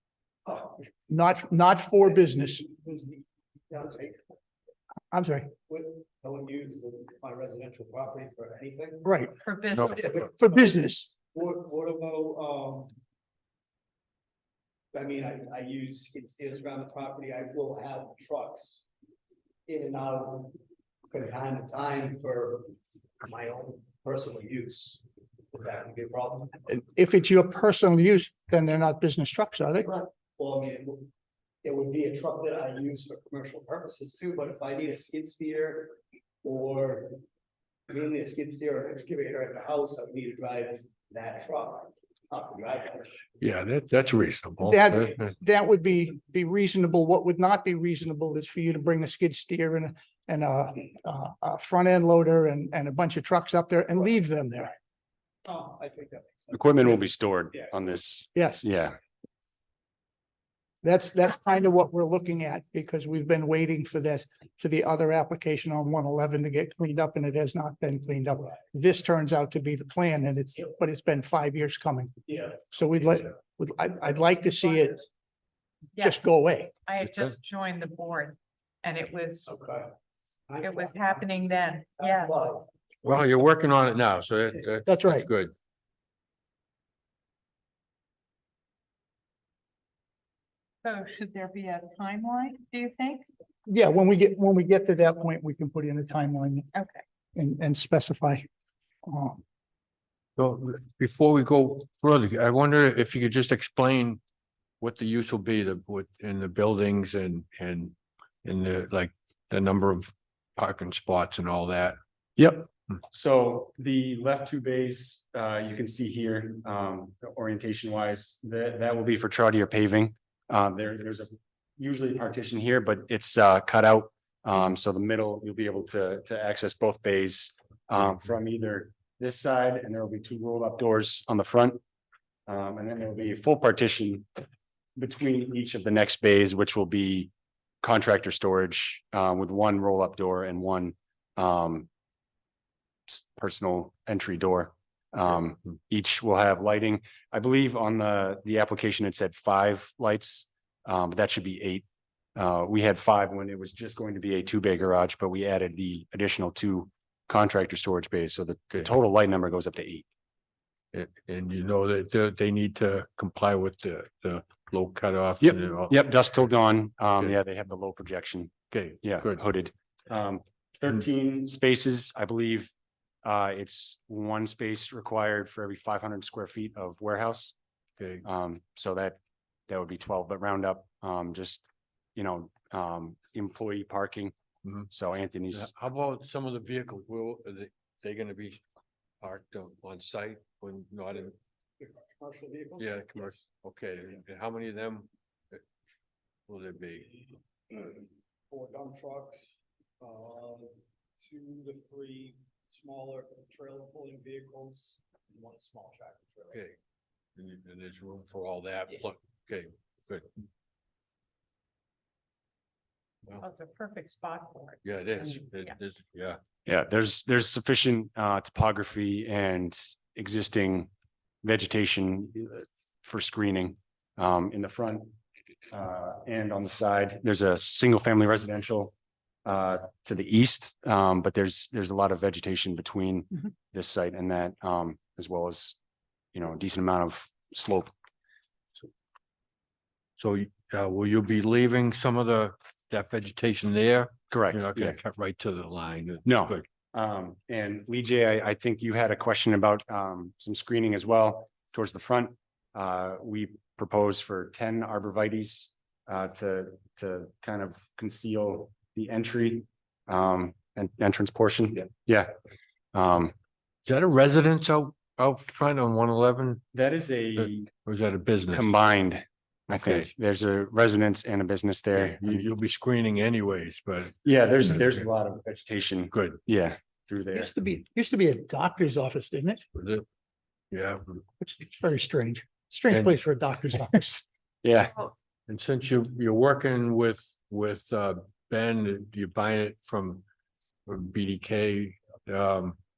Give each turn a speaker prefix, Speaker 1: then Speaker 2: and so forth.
Speaker 1: Not, not for business. I'm sorry,
Speaker 2: I wouldn't use my residential property for anything.
Speaker 1: right,
Speaker 3: for business.
Speaker 1: for business.
Speaker 2: What, what about, um, I mean, I, I use skid steers around the property. I will have trucks in and out from time to time for my own personal use. Is that gonna be a problem?
Speaker 1: If it's your personal use, then they're not business trucks, are they?
Speaker 2: Well, I mean, it would- it would be a truck that I use for commercial purposes too, but if I need a skid steer or mainly a skid steer or an excavator at the house, I would need to drive that truck up the driveway.
Speaker 4: Yeah, that, that's reasonable. Uh,
Speaker 1: That-
Speaker 4: That- that-
Speaker 1: That would be, be reasonable. What would not be reasonable is for you to bring a skid steer and, a- and a, a, a front end loader and, and a bunch of trucks up there and leave them there.
Speaker 2: Oh, I think that makes sense.
Speaker 5: Equipment will be stored
Speaker 2: Yeah.
Speaker 5: on this,
Speaker 1: Yes,
Speaker 5: yeah.
Speaker 1: that's, that's kind of what we're looking at because we've been waiting for this, for the other application on one eleven to get cleaned up and it has not been cleaned up. This turns out to be the plan and it's, but it's been five years coming.
Speaker 2: Yeah.
Speaker 1: So we'd like, would, I, I'd like to see it
Speaker 3: Yes,
Speaker 1: just go away.
Speaker 3: I had
Speaker 4: Okay.
Speaker 3: just joined the board and it was,
Speaker 2: Okay.
Speaker 3: it was happening then. Yes.
Speaker 2: Well,
Speaker 4: Well, you're working on it now, so that- that-
Speaker 1: That's
Speaker 4: that's
Speaker 1: right.
Speaker 4: good.
Speaker 3: So should there be a timeline, do you think?
Speaker 1: Yeah, when we get, when we get to that point, we can put in a timeline
Speaker 3: Okay.
Speaker 1: and, and specify. uh,
Speaker 4: So before we go further, I wonder if you could just explain what the use will be, the, what, in the buildings and, and in the, like, the number of parking spots and all that.
Speaker 5: Yep.
Speaker 4: Hmm.
Speaker 5: So the left two bays, uh, you can see here, um, orientation wise, that, that will be for trotier paving. Um, there, there's a usually a partition here, but it's, uh, cut out. Um, so the middle, you'll be able to, to access both bays, um, from either this side and there will be two rolled up doors on the front. Um, and then there'll be a full partition between each of the next bays, which will be contractor storage, uh, with one roll up door and one, um, s- personal entry door. Um, each will have lighting. I believe on the, the application, it said five lights. Um, but that should be eight. Uh, we had five when it was just going to be a two bay garage, but we added the additional two contractor storage bays. So the, the
Speaker 4: Okay.
Speaker 5: total light number goes up to eight.
Speaker 4: And, and you know that they, they need to comply with the, the low cutoff.
Speaker 5: Yep,
Speaker 4: and all-
Speaker 5: Yep, dusk till dawn. Um,
Speaker 4: Good.
Speaker 5: yeah, they have the low projection.
Speaker 4: Okay,
Speaker 5: Yeah,
Speaker 4: good. Hmm.
Speaker 5: hooded. Um, thirteen spaces, I believe. Uh, it's one space required for every five hundred square feet of warehouse.
Speaker 4: Okay,
Speaker 5: Um, so that, that would be twelve, but round up, um, just, you know, um, employee parking.
Speaker 4: Mhm.
Speaker 5: So Anthony's,
Speaker 4: how about some of the vehicles, will, are they, they gonna be parked on, on site when not in,
Speaker 2: Commercial vehicles?
Speaker 4: yeah, commercial? Okay, and how many of them uh, will there be?
Speaker 2: Four dump trucks, um, two to three smaller trailer pulling vehicles, and one small tractor trailer.
Speaker 4: Okay, and, you- and there's room for all that,
Speaker 2: Yeah.
Speaker 4: Look, okay, good.
Speaker 3: Oh,
Speaker 4: Well,
Speaker 3: it's a perfect spot for it.
Speaker 4: yeah, it is,
Speaker 3: Mm,
Speaker 4: it
Speaker 3: yeah.
Speaker 4: is, yeah,
Speaker 5: yeah, there's, there's sufficient, uh, topography and existing vegetation uh, for screening, um, in the front. Uh, and on the side, there's a single family residential, uh, to the east, um, but there's, there's a lot of vegetation between
Speaker 1: Mhm.
Speaker 5: this site and that, um, as well as, you know, a decent amount of slope
Speaker 4: so, you- uh, will you be leaving some of the, that vegetation there?
Speaker 5: Correct,
Speaker 4: You're not
Speaker 5: yeah.
Speaker 4: gonna cut right to the line?
Speaker 5: No.
Speaker 4: Good.
Speaker 5: Um, and Lee J, I, I think you had a question about, um, some screening as well towards the front. Uh, we propose for ten arborvitae's, uh, to, to kind of conceal the entry, um, and entrance portion. Yeah. Yeah. Um,
Speaker 4: Is that a residence out, out front on one eleven,
Speaker 5: that is a
Speaker 4: or is that a business?
Speaker 5: combined, I
Speaker 4: Okay.
Speaker 5: think. There's a residence and a business
Speaker 4: Yeah,
Speaker 5: there.
Speaker 4: You, you'll be screening anyways, but
Speaker 5: Yeah, there's, there's a lot of vegetation.
Speaker 4: good,
Speaker 5: Yeah, through there.
Speaker 1: Used to be, used to be a doctor's office, didn't it?
Speaker 4: was it? Yeah,
Speaker 1: Which is very strange. Strange
Speaker 4: And-
Speaker 1: place for a doctor's office.
Speaker 5: Yeah,
Speaker 4: and since you, you're working with, with, uh, Ben, you're buying it from from BDK, um,